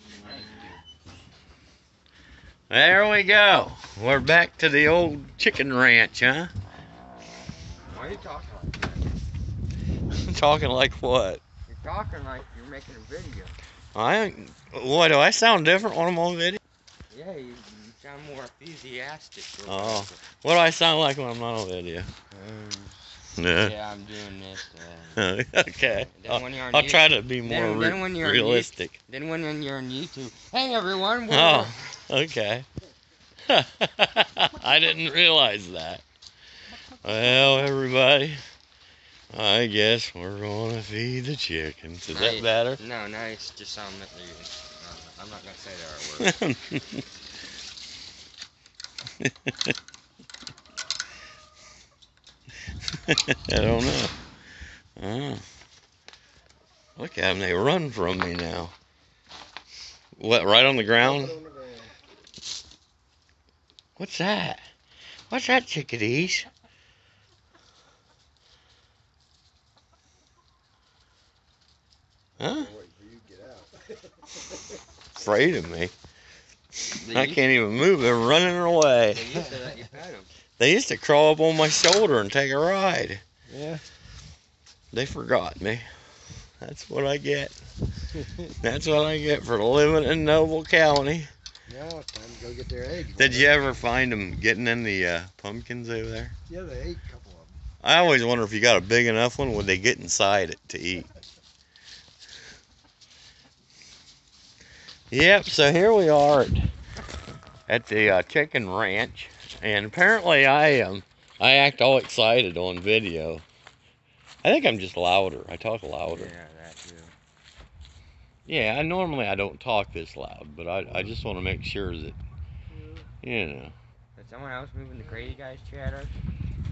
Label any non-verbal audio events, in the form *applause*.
There we go. We're back to the old chicken ranch, huh? Why are you talking like that? *laughs* Talking like what? You're talking like you're making a video. I what do I sound different when I'm on video? Yeah, you, sound more enthusiastic. Oh. whatever. What do I sound like when I'm not on video? Yeah. Yeah, I'm doing this. Uh, *laughs* okay. then I'll, when you're I'll You- try to be more then- re- then when you're on You- realistic. Then when, you're on YouTube, hey everyone, we're Oh, okay. *laughs* I didn't realize that. Well, everybody, I guess we're gonna feed the chickens. Is that better? No, no, it's just you. Uh, I'm not gonna say the right word. *laughs* I don't know. Oh. Look at them. They run from me now. What, right on the ground? On the ground. What's that? What's that, chickadees? Huh? I'm waiting for you to get out. Afraid of me. They I can't even move. They're running away. They used to let you pet 'em. They used to crawl up on my shoulder and take a ride. yeah. They forgot me. That's what I get. That's what I get for living in Noble County. now it's time to go get their eggs. Did you ever find them getting in the uh, pumpkins over there? Yeah, they ate a couple of them. I always wonder if you got a big enough one, would they get inside it to eat? Yep, so here we are at, at the uh, chicken ranch, and apparently I am I act all excited on video. I think I'm just louder. I talk louder. Yeah, that too. Yeah, I normally I don't talk this loud, but I, I just want to make sure that you know. Did someone else moving the crazy guy's chatter?